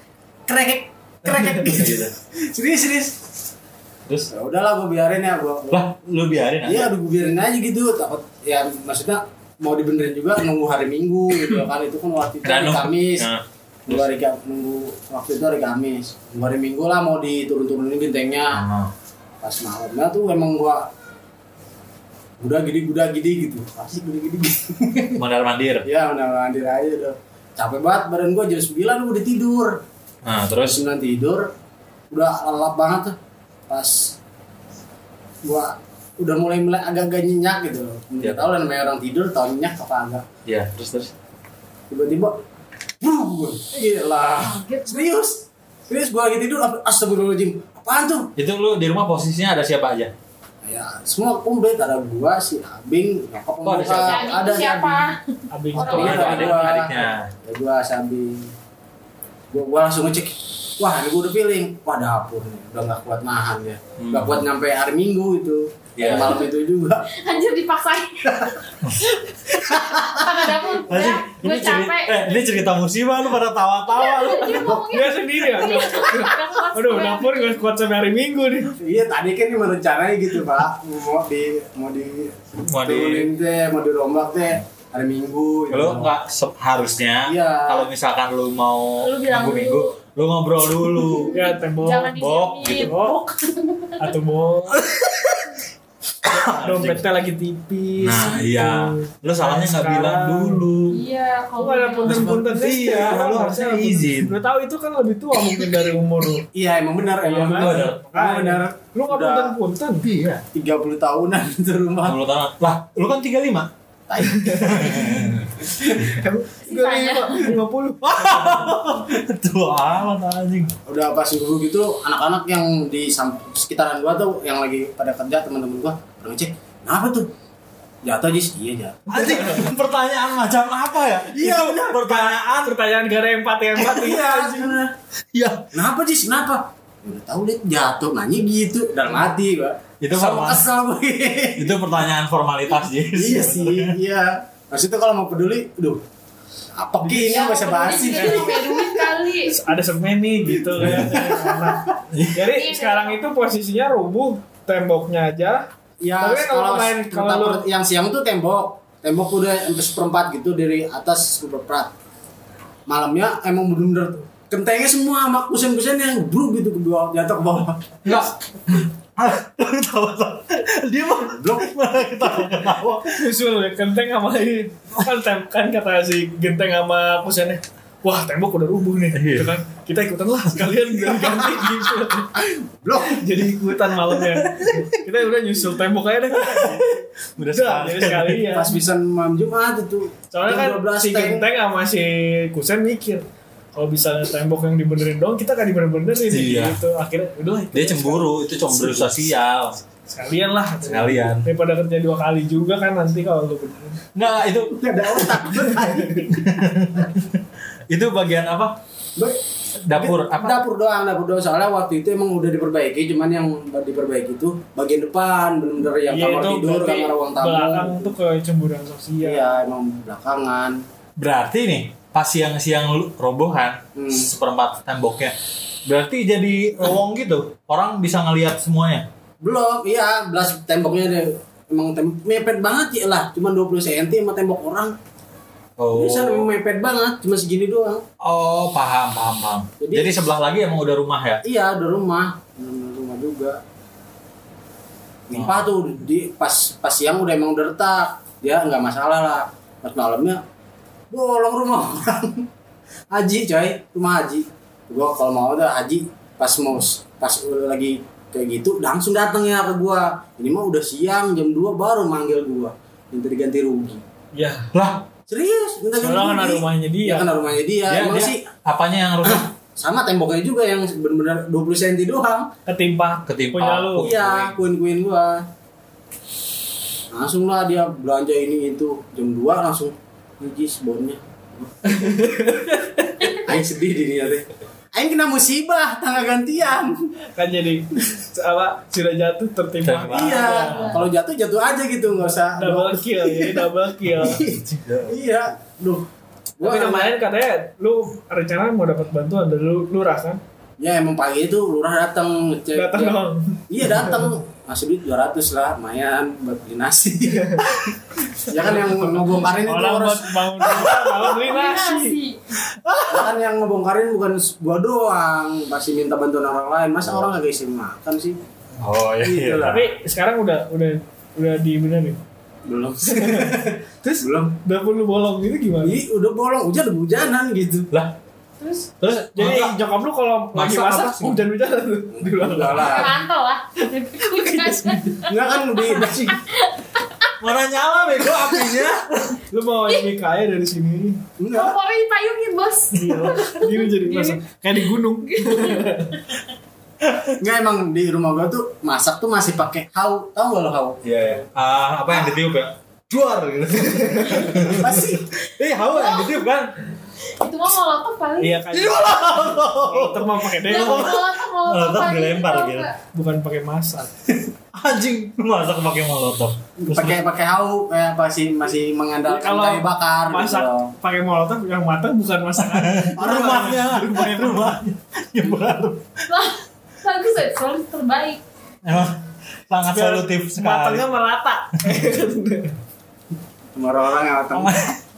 krek krek Gitu. serius serius Terus ya udahlah gue biarin ya gue lah lu biarin aja. iya udah gue biarin aja gitu takut ya maksudnya mau dibenerin juga nunggu hari minggu gitu kan itu kan waktu itu Dan hari lu- Kamis Nah, nunggu hari Kam- nunggu waktu itu hari Kamis nunggu hari minggu lah mau diturun-turunin gentengnya Ah. pas malamnya tuh emang gua udah gini udah gini gitu pasti gini gini Mandar mandir. ya udah mandir aja udah capek banget badan gua jam 9 udah tidur Nah jam terus 9 tidur udah lelap banget tuh pas gua udah mulai mulai agak-agak nyenyak gitu loh Ya. nggak tahu lah namanya orang tidur tau nyenyak apa enggak ya terus terus. tiba-tiba Wuh, gua, gila Kaget. serius serius gua lagi tidur astagfirullahaladzim apaan tuh Itu lu di rumah posisinya ada siapa aja? Ya, semua komplit ada gua si Abing, nyokap Oh, ada pembuka, siapa? Jadi itu si siapa Abing. abis Oh, Oh, iya, ada ada adik gua. adiknya. Ada gua si Abing. Gua, gua langsung ngecek. Wah, ini gua udah feeling. Wah, dapur nih. Udah gak kuat nahan ya. Hmm. Gak kuat nyampe hari Minggu itu. Iya. Dan Malam itu juga. anjir dipaksain tangan dapur udah gue capek eh. ini cerita musibah lu pada tawa-tawa lu. dia ngomongnya Iya. dia sendiri ya Udah kelas aduh gue. dapur gak kuat sampai hari minggu nih Iya, tadi kan gimana rencananya gitu, Pak. Mau di mau di Mau di- turunin teh, mau dirombak teh hari Minggu. Lu gitu. nggak se- harusnya Iya. kalau misalkan lu mau Lu bilang minggu minggu lu ngobrol dulu. ya tembok jangan Bok, dijamin bok gitu. atau bok dompetnya lagi tipis Nah iya, lu salahnya nggak Sekarang. bilang dulu. iya kalau Lu ada bilang. punten-punten ya? Iya, lu harusnya izin. Gue tahu itu kan lebih tua mungkin dari umur lu. Iya, emang benar, Iya, emang kan? benar. Makanya. Emang benar. Lu nggak Udah punten-punten? Iya. 30 tahunan itu rumah. Lu tahu lah, lu kan 35. Tai. Gue Sisanya. lima puluh. Tua amat anjing. Udah pas dulu gitu anak-anak yang di sam- sekitaran gua tuh yang lagi pada kerja teman-teman gua udah ngecek. Kenapa tuh? Jatuh aja iya jatuh. Anjing, pertanyaan macam apa ya? Iya, Itu benar. pertanyaan. Ah, Pertanyaan gak ada empat yang empat Iya, anjing. bener. Iya. Kenapa Jis? Kenapa? Ya Udah tahu deh jatuh nanya gitu dalam hati gua. Itu sama sama- kesel gue. Itu pertanyaan formalitas sih. iya sih, iya. Maksudnya kalau mau peduli, duh. Apa eh? ki ini bahasa basi? Dia juga punya duit kali. Ada semen nih gitu kan. Iya. Jadi Iya. sekarang itu posisinya rubuh temboknya aja. Ya, Tapi kan kalau main- kalau entah lu- per- yang siang tuh tembok, tembok udah sampai seperempat gitu dari atas seperempat. Malamnya emang bener-bener kentengnya semua sama kusen-kusen yang bruk gitu ke bawah, jatuh ke bawah. Enggak. Ah, tahu tahu. Dia mah Blok. malah ketawa-ketawa. Usul ya, genteng sama ini. Kan, tem- kan kata si genteng sama kusennya. Wah tembok udah rubuh nih. Gitu Iya. kan. Kita ikutan lah sekalian biar ganti gitu. Blok. Jadi ikutan malamnya. Kita udah nyusul tembok aja deh. Udah Udah, ya. jadi sekalian. Pas bisa malam Jumat itu. Iya. Soalnya jam kan 12 si tank. Genteng sama si Kusen mikir kalau misalnya tembok yang dibenerin dong kita kan dibener-benerin Iya. gitu akhirnya udah Dia cemburu, itu cemburu sosial. sekalian lah gitu. Sekalian. daripada kerja dua kali juga kan nanti kalau lu benerin Enggak, itu ada otak. itu bagian apa? Dapur apa? Dapur doang, dapur doang. Soalnya waktu itu emang udah diperbaiki, cuman yang diperbaiki itu bagian depan, belum dari yang Iya, kamar tidur, Iya, berarti kamar ruang tamu. belakang tuh kecemburuan sosial Iya, emang belakangan. Berarti nih pas siang-siang lu- robohan Hmm. seperempat temboknya. Berarti jadi lowong gitu. Orang bisa ngelihat semuanya. Belum, iya, belas temboknya deh. Emang tem mepet banget ya lah, cuma 20 cm sama tembok orang. Oh. Bisa emang mepet banget, cuma segini doang. Oh, paham, paham, paham. Jadi- Jadi, sebelah lagi emang udah rumah ya. Iya, ada rumah, bener-bener rumah juga. Nyimpah tuh di pas pas siang udah emang udah retak, dia nggak masalah lah. Pas malamnya bolong rumah orang. Haji coy, rumah Haji. Gua kalau mau udah Haji pas mau pas lagi kayak gitu langsung datang ya ke gua. Ini mah udah siang jam 2 baru manggil gua. Minta diganti rugi. ya Lah, Serius, minta ganti soalnya kan ada rugi. rumahnya Iya dia kan ada rumahnya dia. dia, emang dia sih apanya yang rusak? sama temboknya juga yang benar-benar 20 cm doang. ketimpa Ketimpa. punya lu Iya, kuin-kuin gua. Langsung lah dia belanja ini itu jam 2 langsung ngijis bonnya. Aing sedih di dia deh. Aing kena musibah tanggal gantian. kan jadi apa sudah jatuh tertimpa Tertimpa. iya, kalau jatuh jatuh aja gitu nggak usah. double kill jadi double kill iya, duh. Gua tapi kemarin katanya lu rencana mau dapat bantuan dari lu lurah kan Ya emang pagi itu lurah datang ngecek. datang Ya, dong Iya datang. Ngasih duit 200 lah, lumayan buat beli nasi. ya kan yang ngebongkarin itu orang harus buat bangun rumah malah beli nasi Nasi. kan yang ngebongkarin bukan gua doang pasti minta bantuan orang lain masa orang gak kasih makan sih Oh iya. Gitu lah. tapi sekarang udah udah udah dibenerin belum terus belum dapur lu bolong gitu gimana Ih, udah bolong hujan udah hujanan gitu Lah, Terus terus jadi jadi nyokap lu kalau lagi Masak masak apa sih? hujan hujan tuh di luar enggak lah Rantau lah. Enggak enggak kan di dasi mana nyala bego apinya? lu mau ini kaya dari sini enggak Kompornya dipayungin bos. gila gini jadi masak kayak di gunung enggak emang di rumah gua tuh masak tuh masih pakai hau tau gak lo hau Iya ya. Ah, apa yang ditiup ya? Duar gitu. pasti Eh, hawa yang ditiup kan? Itu mah molotov paling. iya kan jadi mau pakai Nah, deo molotov molotov. iya. Molotov paling, dilempar, gitu. tau gila. nggak? bukan pakai masak Anjing, lu masak pakai molotov. pakai pakai hau eh, masih masih mengandalkan Kalau kayu bakar masak gitu pakai molotov yang matang bukan masakan Orang Rumahnya, rumahnya, rumahnya. Ya baru. Lah, bagus ya, selalu terbaik. Emang sangat Biar solutif sekali. matangnya merata sama orang-orang yang datang